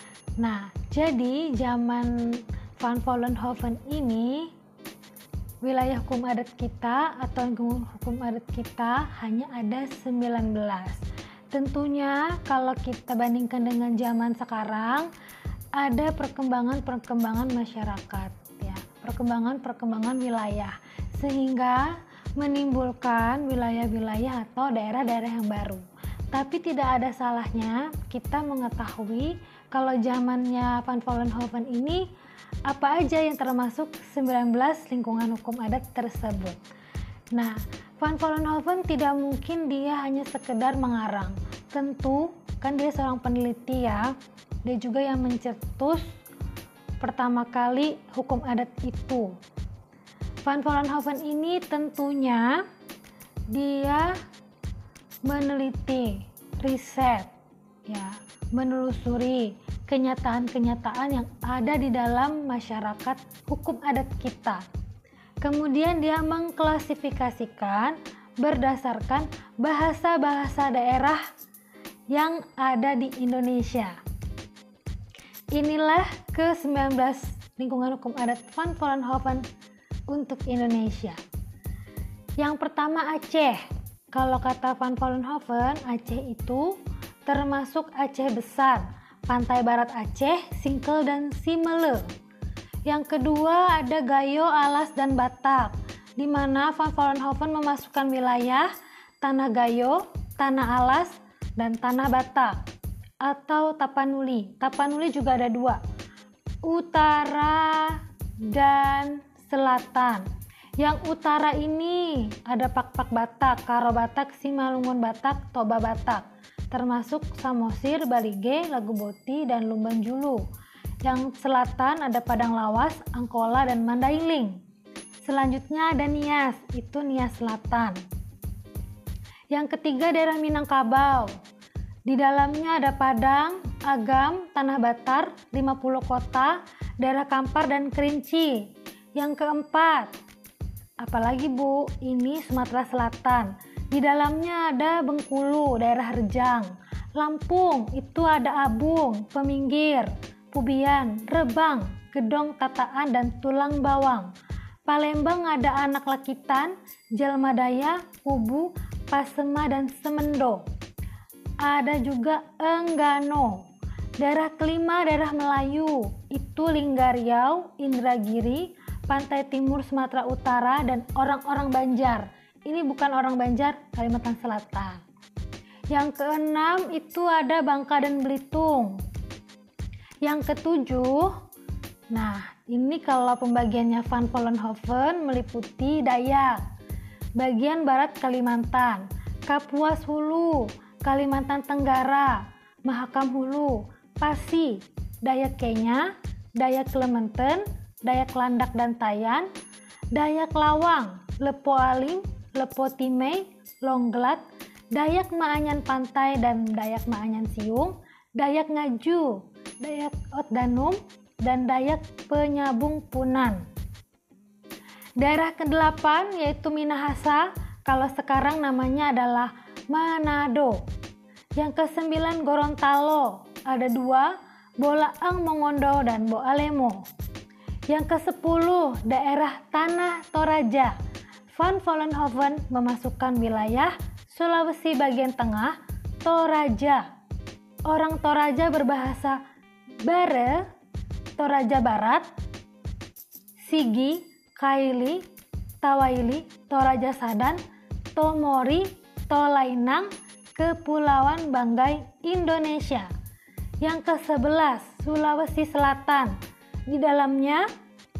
Nah, jadi zaman Van Vollenhoven ini wilayah hukum adat kita atau lingkungan hukum adat kita hanya ada 19. Tentunya kalau kita bandingkan dengan zaman sekarang ada perkembangan-perkembangan masyarakat ya, perkembangan-perkembangan wilayah sehingga menimbulkan wilayah-wilayah atau daerah-daerah yang baru. Tapi tidak ada salahnya kita mengetahui kalau zamannya Van Vollenhoven ini apa aja yang termasuk 19 lingkungan hukum adat tersebut. Nah, Van Vollenhoven tidak mungkin dia hanya sekedar mengarang. Tentu kan dia seorang peneliti ya. Dia juga yang mencetus pertama kali hukum adat itu. Van Vollenhoven ini tentunya dia meneliti, riset, ya, menelusuri kenyataan-kenyataan yang ada di dalam masyarakat hukum adat kita. Kemudian dia mengklasifikasikan berdasarkan bahasa-bahasa daerah yang ada di Indonesia. Inilah ke-19 lingkungan hukum adat Van Vollenhoven untuk Indonesia. Yang pertama Aceh. Kalau kata Van Vollenhoven, Aceh itu termasuk Aceh besar, pantai barat Aceh, Singkel dan Simele. Yang kedua ada Gayo, Alas dan Batak, di mana Van Vollenhoven memasukkan wilayah Tanah Gayo, Tanah Alas, dan Tanah Batak atau Tapanuli. Tapanuli juga ada dua, utara dan selatan. Yang utara ini ada Pak-Pak Batak, Karo Batak, Simalungun Batak, Toba Batak, termasuk Samosir, Balige, Lagu Boti, dan Lumban Julu. Yang selatan ada Padang Lawas, Angkola, dan Mandailing. Selanjutnya ada Nias, itu Nias Selatan. Yang ketiga daerah Minangkabau. Di dalamnya ada Padang, Agam, Tanah Batar, 50 kota, daerah Kampar, dan Kerinci. Yang keempat, Apalagi Bu, ini Sumatera Selatan. Di dalamnya ada Bengkulu, daerah Rejang. Lampung, itu ada Abung, Peminggir, Pubian, Rebang, Gedong Tataan, dan Tulang Bawang. Palembang ada Anak Lakitan, Jalmadaya, Kubu, Pasema, dan Semendo. Ada juga Enggano. Daerah kelima daerah Melayu, itu Linggariau, Indragiri, pantai timur Sumatera Utara, dan orang-orang Banjar. Ini bukan orang Banjar, Kalimantan Selatan. Yang keenam itu ada Bangka dan Belitung. Yang ketujuh, nah ini kalau pembagiannya Van Vollenhoven meliputi Dayak, bagian barat Kalimantan, Kapuas Hulu, Kalimantan Tenggara, Mahakam Hulu, Pasi, Dayak Kenya, Dayak Kelemantan, Dayak Landak dan Tayan, Dayak Lawang, Lepo Alim, Lepo Timei, Longgelat, Dayak Maanyan Pantai dan Dayak Maanyan Siung, Dayak Ngaju, Dayak Otdanum, dan Dayak Penyabung Punan. Daerah ke-8 yaitu Minahasa, kalau sekarang namanya adalah Manado. Yang ke-9 Gorontalo, ada dua, Bolaang Mongondo dan Boalemo. Yang ke-10, daerah Tanah Toraja. Van Vollenhoven memasukkan wilayah Sulawesi bagian tengah, Toraja. Orang Toraja berbahasa Bare, Toraja Barat, Sigi, Kaili, Tawaili, Toraja Sadan, Tomori, Tolainang, Kepulauan Banggai, Indonesia. Yang ke-11, Sulawesi Selatan, di dalamnya